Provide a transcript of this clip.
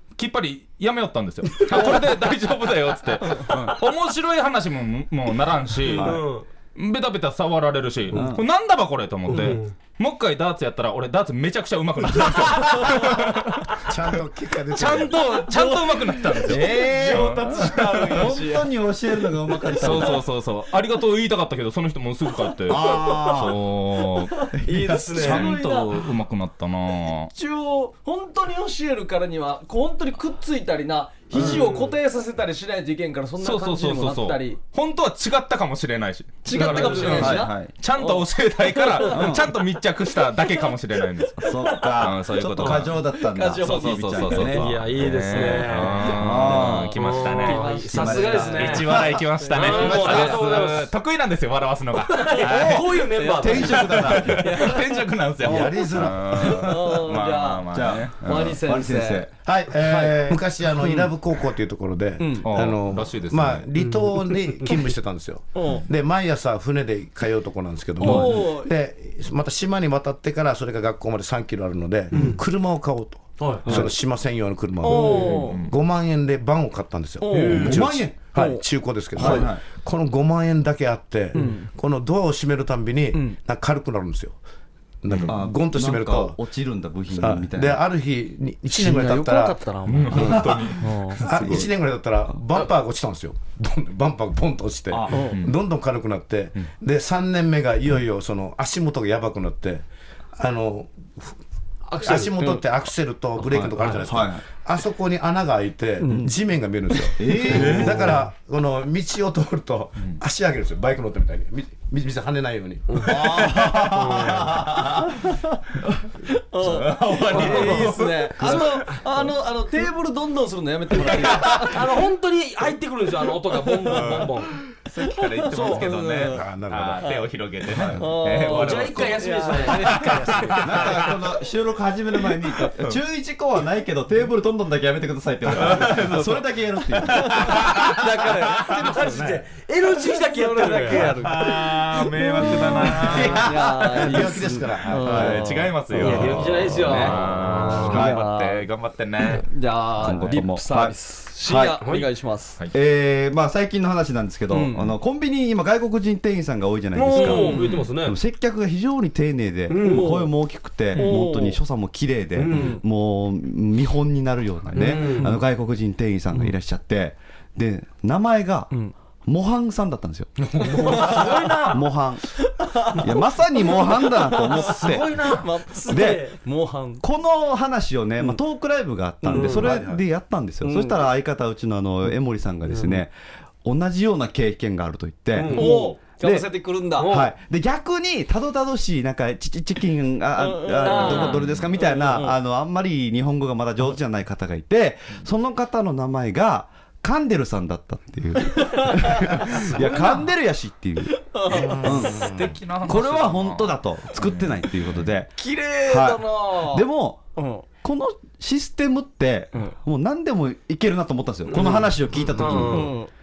きっぱりやめよったんですよあこれで大丈夫だよっつって、面白い話ももうならんし、ベタベタ触られるし、これなんだばこれと思って、うんもう一回ダーツやったら俺ダーツめちゃくちゃうまくなってたんですよちゃんと結果出てるちゃんとちゃんとうまくなってたんですよええ上本当に教えるのがうまかったそうそうそうそうありがとう言いたかったけどその人もうすぐ帰ってあそういいですちゃね。んと上手くなったなぁ。一応本当に教えるからにはこう本当にくっついたりな肘を固定させたりしないといけんからそんなそうそ感うじそにうもそなうったり本当は違ったかもしれないし違ったかもしれないしあな、はいはいちゃんと教えたいからちゃんと密着しただけかもしれないんですそっうかんそういうちょこっとと過剰だったんだ過剰そうそうそうそうそうねいや、いいですねね。あー来ましたあねーさすがですね。一笑いきましたねうんもうありがとうございます得意なんですよ笑わすのがこういうメンバーだ転職だな 転職なんですよ やりづららうんじゃあまあじゃワニ先生ワニ先生はい、えー昔あの、伊良部高校っていうところで、んあのらしいですねまあ離島に勤務してたんですよ。うで毎朝船で通うとこなんですけどおも、ーでまた島に渡ってからそれが学校まで3キロあるので、車を買おうと。はいその島専用の車おをー5万円でバンを買ったんですよ。おーうちの5万円はい、中古ですけど、はいはいこの5万円だけあって、このドアを閉めるたんびに、なんか軽くなるんですよ。なんかゴンと閉めるなんかと。落ちるんだ部品あみたいでなある日に1年ぐらい経ったらたなお前あ1年ぐらい経ったらバンパーが落ちたんですよどんバンパーがポンと落ちてどんどん軽くなってで3年目がいよいよその足元がやばくなってあの足元ってアクセルとブレーキのとこあるじゃないですはいはいかあそこに穴が開いて地面が見えるんですよだからこの道を通ると足上げるんですよバイク乗ったみたいにみみ水跳ねないようにいいっすねあのあのあのテーブルどんどんするのやめてもらっていい あの本当に入ってくるんですよあの音がボンボンボンボンさっきから言ってますけどねそうあなるほどあー手を広げてねー我々じゃあ一回休みですねなんかこの収録始める 前に注意事項はないけどテーブルどんどんだけやめてくださいって言われた それだけやるっていうだからマジで NG だけやってるだけやるあー迷惑だなや病気ですからはい違いますよいや病気じゃないですよね頑張って頑張ってねじゃあ今後リともップサービス深はい夜お願いしますえーまあ最近の話なんですけど、うんあのコンビニ今外国人店員さんが多いじゃないですかもう増えてますねでも接客が非常に丁寧で、ん声も大きくて、ん本当に所作も綺麗で、もう見本になるようなね、うんあの外国人店員さんがいらっしゃって、で名前が、モハンさんだったんで すよ。モハン。いや、まさにモハンだなと思って。まあすげえモンハンこの話をね、まあ、トークライブがあったんで、それでやったんですよ、そしたら相方、うちのあの江森さんがですね、同じような経験があると言って、うんおおで寄せてくるんだはい、で逆にたどたどしい、なんか、チチチキン、あうんああうんどこどれですかみたいな、あのあんまり日本語がまだ上手じゃない方がいて、その方の名前が、カンデルさんだったっていう、いや、カンデルやしっていう、素敵な話これは本当だと、作ってないっていうことで、綺麗だなでもも、このシステムって、もう何でもいけるなと思ったんですよ、この話を聞いたときに、うん